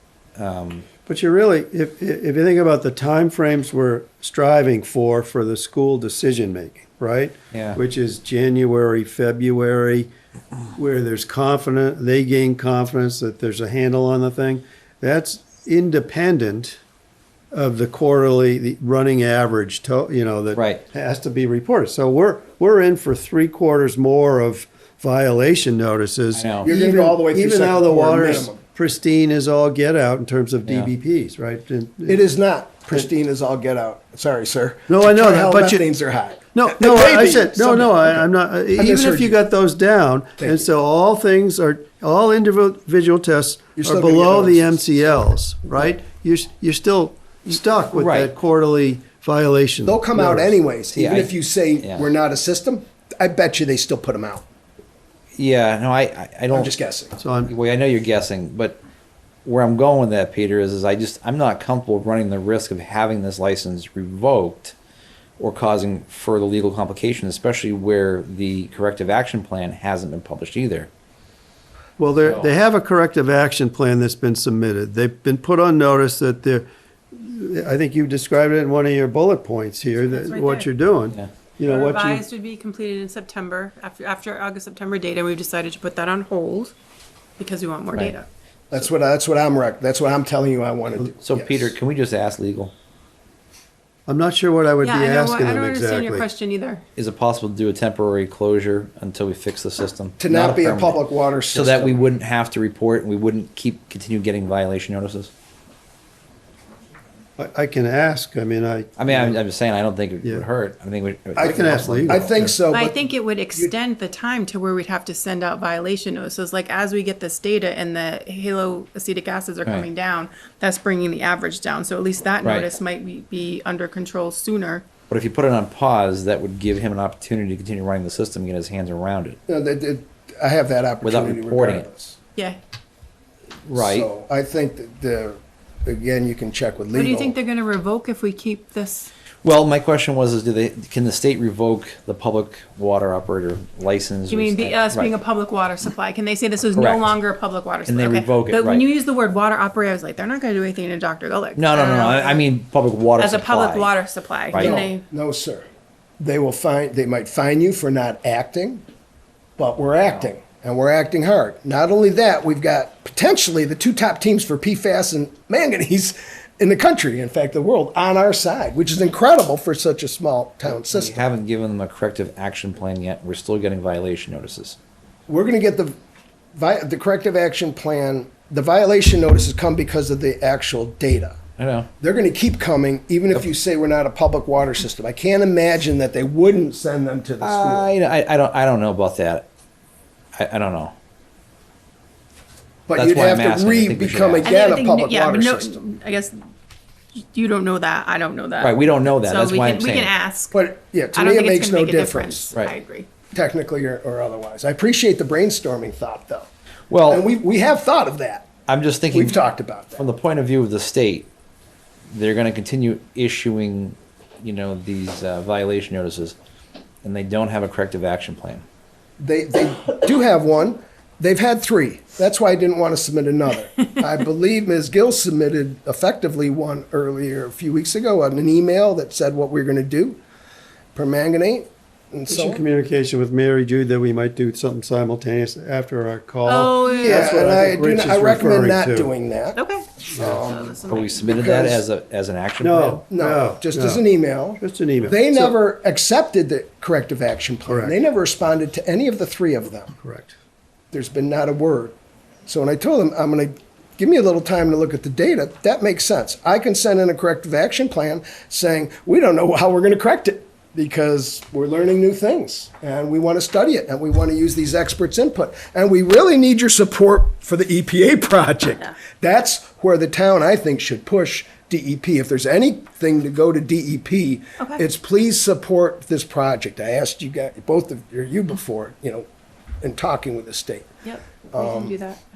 But you really, if, if you think about the timeframes we're striving for, for the school decision-making, right? Yeah. Which is January, February, where there's confidence, they gain confidence that there's a handle on the thing. That's independent of the quarterly, the running average, to, you know, that Right. has to be reported. So we're, we're in for three quarters more of violation notices. I know. You're gonna go all the way through Even though second the quarter water's minimum. pristine as all get out in terms of Yeah. DBPs, right? And- It is not. Pristine is all get out. Sorry, sir. No, I know that, but you- Things are high. No, They no, may I I be said, no, no, someday. I, I'm not, uh, even misheard if you you. got those down, and you. so all things are, all individual tests You're are still gonna get below the notices. MCLs, right? You're, s- you're still stuck with Right. that quarterly violation. They'll come out notice. anyways. Even Yeah, I- if you say yeah. we're not a system, I bet you they still put them out. Yeah, no, I, I, I don't. I'm just guessing. So I'm, Well, I know you're guessing, but where I'm going with that, Peter, is, is I just I'm not comfortable running the risk of having this license revoked or causing further legal complications, especially where the corrective action plan hasn't been published either. well, they they have a corrective action plan that's been submitted. They've been put on notice that they're, I think you described it in one of your bullet points here, It's that right what there. you're doing. Yeah. You know, what you, Revised would be completed in September, after, after August, September data, we've decided to put that on hold because we want more Right. data. That's what that's what I'm rec- that's what I'm telling you I want to do. So, Yes. Peter, can we just ask legal? I'm not sure what I would be Yeah, I know, what- asking I don't them understand your exactly. question either. Is it possible to do a temporary closure until we fix the system? to not, be a permanent. public water So system. that we wouldn't have to report and we wouldn't keep continue getting violation notices? I, I can ask, I mean, I. I mean, I'm, I'm just saying, I don't think it Yeah. would hurt. I think we. I can ask legal. I think so. Oh, I but- think it would extend the time to where we'd have to send out violation notices, like as we get this data and the halo acetic acids are Right. coming down, that's bringing the average down, so at least that Right. notice might be, be under control sooner. But if you put it on pause, that would give him an opportunity to continue running the system, and get his hands around it. No, that- that- I have that Without opportunity reporting it. regardless. Yeah, So I think that the, again, you can check with legal. what do you think they're gonna revoke if we keep this? Well, my question was: Is do they can the state revoke the public water operator license? You mean be, us being a Right. public water supply? Can they say this is no Correct. longer a public water And supply? they Okay. revoke it, But when right. you use the word water operator, I was like, they're not going to do anything to Dr. Gulick. No, no, no, no. I, I mean public water. as a public supply. water supply, Right. can No. they? No, sir. They will find, they might fine you for not acting, but we're acting, and we're acting hard. Not only that, we've got potentially the two top teams for PFAS and manganese in the country, in fact, the world, on our side, which is incredible for such a small town We system. haven't given them a corrective action plan yet. We're still getting violation notices. We're gonna get the, vi- the corrective action plan, the violation notices come because of the actual data. I know. They're going to keep coming, even if you say we're not a public water system. I can't imagine that they wouldn't send them to the school. I, I, I don't I don't know about that. I, I don't know. But that's you'd why I'm have to asking. I think we should re-become ask. again a think- public yeah, water but no- system. I guess you don't know that. I don't know that. Right, we don't know that. So That's we why can, I'm we saying. can ask. But, yeah, to I don't me, it think it's makes gonna no make a difference, Right. I agree. technically or, or otherwise. I appreciate the brainstorming thought, though. Well- And we, we have thought of that. I'm just thinking. We've talked about from that. the point of view of the state, they're going to continue issuing, you know, these uh, violation notices, and they don't have a corrective action plan. They, they do have one. They've had three. That's why I didn't want to submit another. I believe Ms. Gill submitted effectively one earlier, a few weeks ago, on an email that said what we are going to do, permanganate and so Some on. communication with Mary Jude that we might do something simultaneous after our call. Oh, yeah. Yeah, That's what and I I, think do Rich not, is I recommend referring not to. doing that. Okay. So this But we might- submitted that as Because- a as an action plan. No, No, no. just e- no. as an email. Just an email. They So- never accepted the corrective action plan. Correct. They never responded to any of the three of them. Correct. There's been not a word. So when I told them, I'm going to give me a little time to look at the data, that makes sense. I can send in a corrective action plan saying, we don't know how we're going to correct it because we're learning new things and we want to study it and we want to use these experts' input. And we really need your support for the EPA project. That's where the town, I think, should push DEP. If there's anything to go to DEP, it's please support this project. I asked you guys, both of or you before, you know, in talking with the state. Yep, we can um, do that.